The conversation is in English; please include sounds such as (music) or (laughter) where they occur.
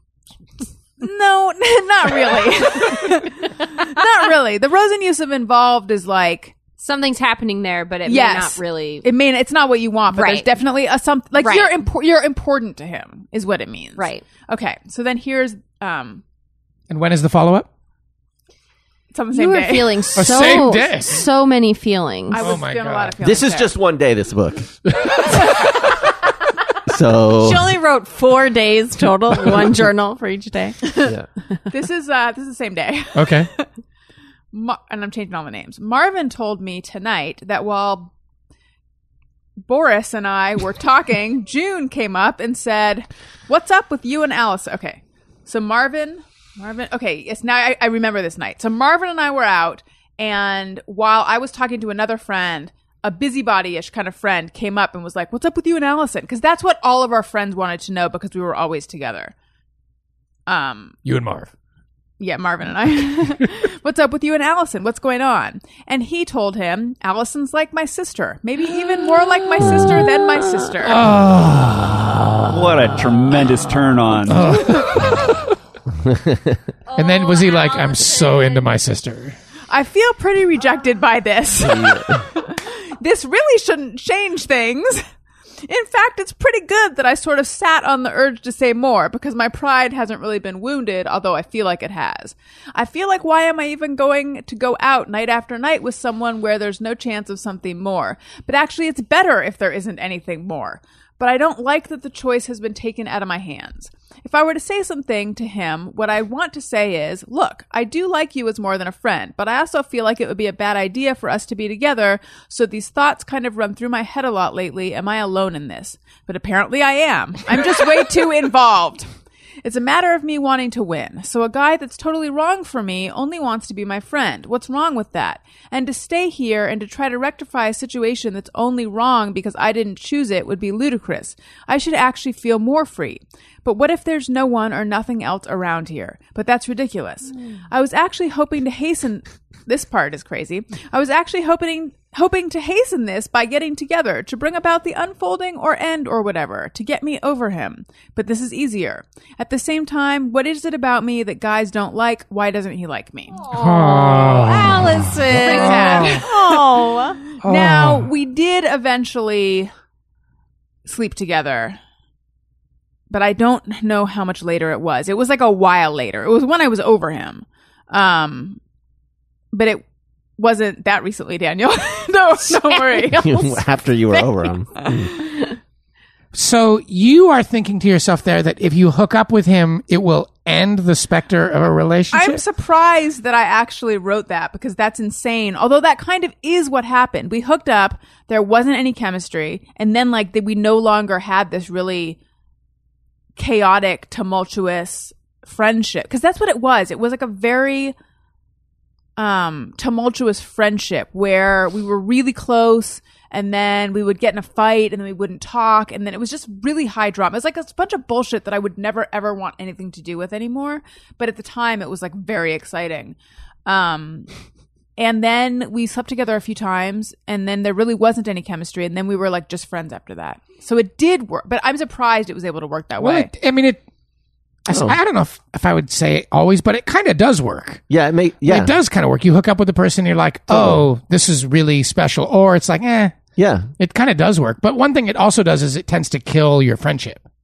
no, (laughs) not really. (laughs) not really. The Rosen use of involved is like, Something's happening there, but it Yes. may not really. It mean it's not what you want, but there's Right. definitely a something like Right. you're impor- you're important to him is what it means. Right. Okay. So then here's um And when is the follow up? it's on the You same were day. (laughs) feeling so same day. so many feelings. I was Oh my feeling a God. lot of feelings. This is there. just one day. This book. so she only wrote four days (laughs) total, one journal for each day. yeah. this is uh this is the same day. Okay. (laughs) Mar- and I'm changing all the names. Marvin told me tonight that while Boris and I were talking, June came up and said, "What's up with you and Alice?" Okay, so Marvin, Marvin. Okay, yes. Now I, I remember this night. So Marvin and I were out, and while I was talking to another friend. A busybody-ish kind of friend came up and was like, "What's up with you and Allison?" Because that's what all of our friends wanted to know because we were always together. Um, You and Marv. yeah, Marvin and I. (laughs) What's up with you and Allison? What's going on? And he told him, Allison's like my sister, maybe even more like my sister than my sister. What a tremendous turn (laughs) on. and then Oh, was he like, I'm so into my sister? I feel pretty rejected by this. (laughs) this really shouldn't change things. In fact, it's pretty good that I sort of sat on the urge to say more because my pride hasn't really been wounded, although I feel like it has. I feel like why am I even going to go out night after night with someone where there's no chance of something more? But actually, it's better if there isn't anything more. But I don't like that the choice has been taken out of my hands. If I were to say something to him, what I want to say is, look, I do like you as more than a friend, but I also feel like it would be a bad idea for us to be together, so these thoughts kind of run through my head a lot lately. Am I alone in this? But apparently I am. I'm just way too involved. It's a matter of me wanting to win. So a guy that's totally wrong for me only wants to be my friend. What's wrong with that? And to stay here and to try to rectify a situation that's only wrong because I didn't choose it would be ludicrous. I should actually feel more free. But what if there's no one or nothing else around here? But that's ridiculous. I was actually hoping to hasten this part is crazy. I was actually hoping hoping to hasten this by getting together to bring about the unfolding or end or whatever to get me over him. But this is easier. At the same time, what is it about me that guys don't like? Why doesn't he like me? Allison. (laughs) Oh. Now, we did eventually sleep together. But I don't know how much later it was. It was like a while later. It was when I was over him. Um but it wasn't that recently, Daniel. (laughs) no, don't worry. (laughs) After you were over him, So you are thinking to yourself there that if you hook up with him, it will end the specter of a relationship. I'm surprised that I actually wrote that because that's insane. Although that kind of is what happened. We hooked up, there wasn't any chemistry, and then like that we no longer had this really chaotic, tumultuous friendship because that's what it was. It was like a very um tumultuous friendship where we were really close and then we would get in a fight and then we wouldn't talk and then it was just really high drama. It was like a bunch of bullshit that I would never ever want anything to do with anymore, but at the time it was like very exciting. Um And then we slept together a few times, and then there really wasn't any chemistry, and then we were like just friends after that. So it did work, but I'm surprised it was able to work that Well, way. it, I mean, it. I, s- Oh. I don't know if, if I would say it always, but it kind of does work. Yeah, it may, yeah, It does kind of work. You hook up with the person, you're like, oh, this is really special. Or it's like, eh, yeah. it kind of does work. But one thing it also does is it tends to kill your friendship.